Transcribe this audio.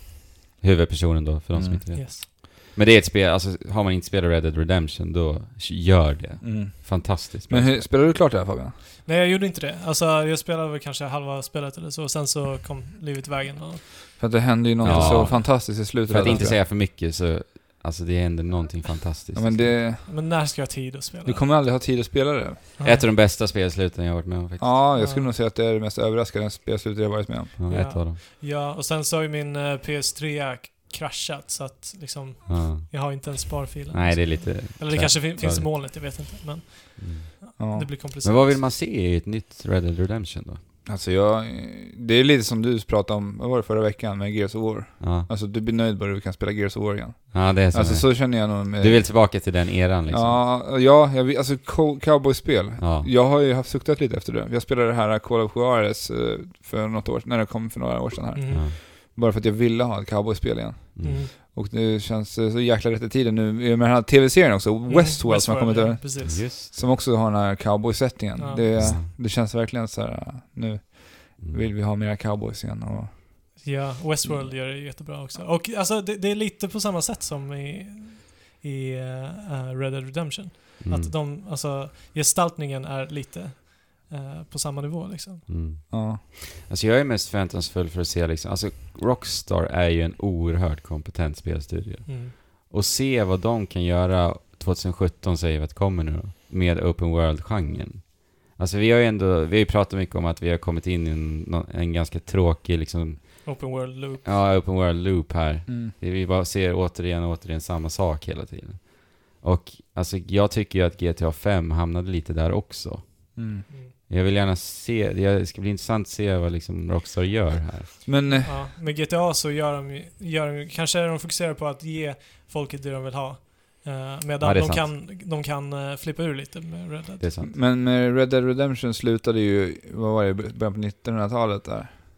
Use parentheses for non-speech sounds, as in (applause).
Huvudpersonen då, för de som Mm. inte vet. Yes. Men det är ett spel, alltså har man inte spelat Red Dead Redemption, då gör det. Mm. Fantastiskt. Men hur, spelar du klart det här Fabian? Nej, jag gjorde inte det. Alltså, jag spelade väl kanske halva spelet eller så, och sen så kom livet i vägen. Och, För att det hände ju något Ja. så fantastiskt i slutet. För att där, inte tror jag. säga för mycket så, alltså det händer någonting fantastiskt. Ja, men det, men när ska jag ha tid att spela? du kommer aldrig ha tid att spela det. Nej. Ett av de bästa spelsluten jag har varit med om faktiskt. Ja, jag skulle Ja. nog säga att det är det mest överraskande spelslutet jag varit med om. Ja, ett Ja. av dem. Ja, och sen så har ju min eh, PS3 k- kraschat, så att liksom, Ja. jag har inte en sparfil. Nej, det är lite... Eller det så- kanske fin- finns i sorry. molnet, jag vet inte. Men Mm. Ja. det blir komplicerat. Men vad vill man se i ett nytt Red Dead Redemption då? Alltså jag, det är lite som du pratade om, vad var det förra veckan med Gears of War? Ja, Alltså du blir nöjd bara du kan spela Gears of War igen. ja det är så. Alltså här. så känner jag nog med... Du vill tillbaka till den eran liksom? Ja, ja jag, vill- alltså co- cowboyspel. Ja. Jag har ju haft suktat lite efter det. Jag spelade det här Call of Juarez eh, för något år när det kom för några år sedan här. Mm. Ja. Bara för att jag ville ha ett cowboyspel igen. Mm. Mm. Och det känns eh, så jäkla rätt i tiden nu med den här tv-serien också, Westworld som har kommit Mm, ja, över. Precis. Just Som också har den här cowboy-settingen. Ja. Det, Ja. det känns verkligen så här. eh, nu Mm. vill vi ha mera cowboys igen och... Ja, Westworld gör det jättebra också. Och alltså, det, det är lite på samma sätt som i, i eh, Red Dead Redemption. Mm. Att de, alltså gestaltningen är lite eh, på samma nivå liksom. Mm. Ja. Alltså jag är mest förväntansfull för att se liksom, alltså Rockstar är ju en oerhört kompetent spelstudio. Mm. Och se vad de kan göra 2017 säger vi att kommer nu då, med open world-genren. Alltså vi har ju ändå, vi har ju pratat mycket om att vi har kommit in i en, nå- en ganska tråkig liksom, Open World Loop. ja, open world-loop här. Vi bara ser återigen och återigen samma sak hela tiden. Och alltså jag tycker ju att GTA 5 hamnade lite där också. Mm. Mm. Jag vill gärna se, det ska bli intressant att se vad liksom Rockstar gör här. Men eh, Ja, (laughs) med GTA så gör de, ju- gör de ju- kanske de fokuserar på att ge folket det de vill ha. Eh, Ja, medan det är de, kan, de kan eh, flippa ur lite med Red Dead. Det är sant. Men med Red Dead Redemption slutade ju, vad var det, början på 1900-talet där?